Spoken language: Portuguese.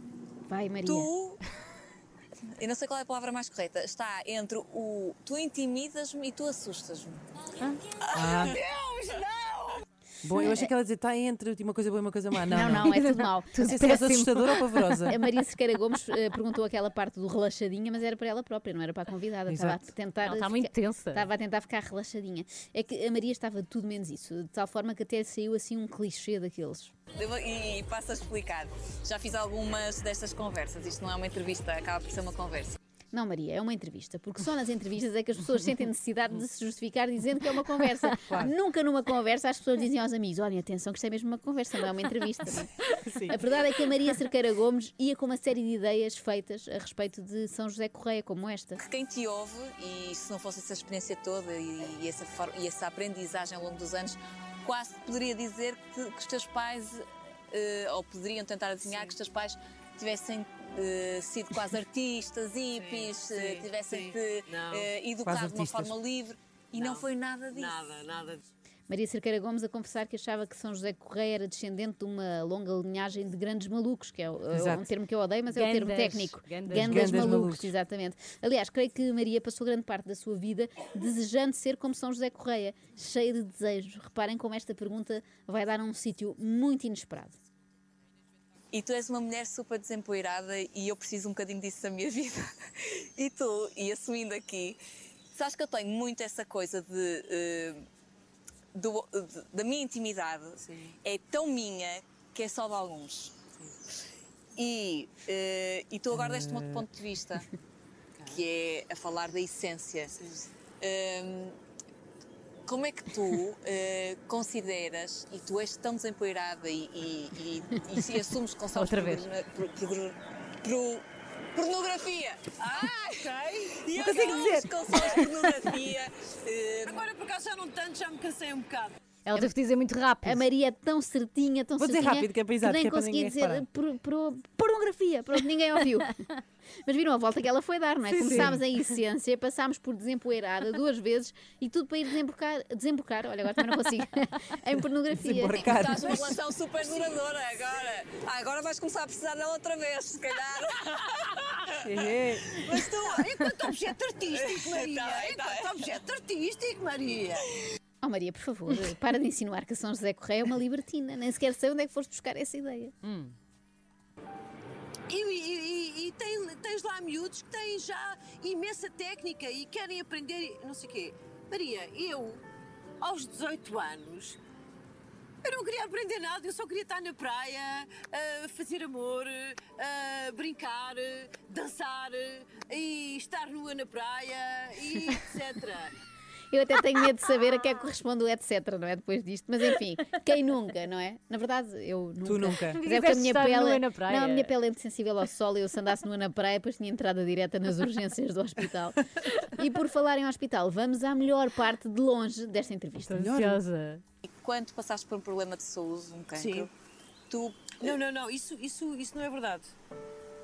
Vai, Maria. tu, eu não sei qual é a palavra mais correta, está entre o tu intimidas-me e tu assustas-me. Ah. Deus, não! Bom, eu achei que ela dizia, está entre uma coisa boa e uma coisa má. Não, Não, não, é tudo mau. Não sei se és assustadora ou pavorosa. A Maria Cerqueira Gomes eh, perguntou aquela parte do relaxadinha, mas era para ela própria, não era para a convidada. Estava a Exato. tentar. Ela está muito ficar- tensa. Estava a tentar ficar relaxadinha. É que a Maria estava tudo menos isso, de tal forma que até saiu assim um clichê daqueles. Eu vou- E passo a explicar. Já fiz algumas destas conversas. Isto não é uma entrevista, acaba por ser uma conversa. Não, Maria, é uma entrevista, porque só nas entrevistas é que as pessoas sentem necessidade de se justificar dizendo que é uma conversa. Nunca numa conversa as pessoas dizem aos amigos: olhem, atenção, que isto é mesmo uma conversa, não é uma entrevista. não é? A verdade é que a Maria Cerqueira Gomes ia com uma série de ideias feitas a respeito de São José Correia, como esta. Que quem te ouve, e se não fosse essa experiência toda e, e essa, e essa aprendizagem ao longo dos anos, quase poderia dizer que, que os teus pais, eh, ou poderiam tentar adivinhar que os teus pais tivessem eh, sido quase artistas, hippies, eh, sim, tivessem sim. te Não. eh, educado de uma forma livre. E não, foi nada disso. Nada, nada. Maria Cerqueira Gomes a confessar que achava que São José Correia era descendente de uma longa linhagem de grandes malucos, que é, é Exato. um termo que eu odeio, mas é o termo Gandas, técnico. gandas. Gandas Gandas malucos, malucos. exatamente. Aliás, creio que Maria passou grande parte da sua vida desejando ser como São José Correia, cheia de desejos. Reparem como esta pergunta vai dar a um sítio muito inesperado. E tu és uma mulher super desempoeirada e eu preciso um bocadinho disso da minha vida. E tu, e assumindo aqui, sabes que eu tenho muito essa coisa de. eh, do- de- da minha intimidade é tão minha que é só de alguns. E, eh, e tu agora deste-me outro ponto de vista, que é a falar da essência. Hum, como é que tu eh, consideras, e tu és tão desempoeirada e, e, e, e, e assumes que consomes Outra vez. por, por, por, por- pornografia? Ah, ok! E Não eu consigo dizer. consomes pornografia. eh, Agora por acaso já não tanto, já me cansei um bocado. Ela teve de dizer muito rápido. A Maria é tão certinha, tão Vou dizer certinha, rápido, que é para exato, nem que é para conseguia ninguém dizer por- pornografia. Pronto, ninguém ouviu. Mas viram a volta que ela foi dar, não é? Sim, sim. Começámos em essência, passámos por desempoeirada duas vezes e tudo para ir desembocar, desembocar olha, agora também não consigo, em pornografia. Desembarcar. Estás numa relação super duradoura agora. Ah, agora vais começar a precisar dela outra vez, se calhar. Mas tu, enquanto objeto artístico, Maria, Tá bem, tá enquanto bem. objeto artístico, Maria. Oh Maria, por favor, para de insinuar que a São José Correia é uma libertina. Nem sequer sei onde é que foste buscar essa ideia. E, e- e- tem- tens lá miúdos que têm já imensa técnica e querem aprender, não sei o quê. Maria, eu, aos 18 anos, Eu não queria aprender nada, eu só queria estar na praia, a fazer amor, a brincar, dançar e estar nua na praia e etc. Eu até tenho medo de saber a que é que corresponde o etc, não é? Depois disto, mas enfim, quem nunca, não é? Na verdade, eu nunca. Tu nunca. Mas é porque a minha pele. nua na praia. Não, a minha pele é muito sensível ao sol e eu se andasse nua na praia, depois tinha entrada direta nas urgências do hospital. E por falar em hospital, vamos à melhor parte de longe desta entrevista. Ansiosa. E quando passaste por um problema de saúde, um cancro, Sim. tu Não, não, não, isso, isso, isso não é verdade.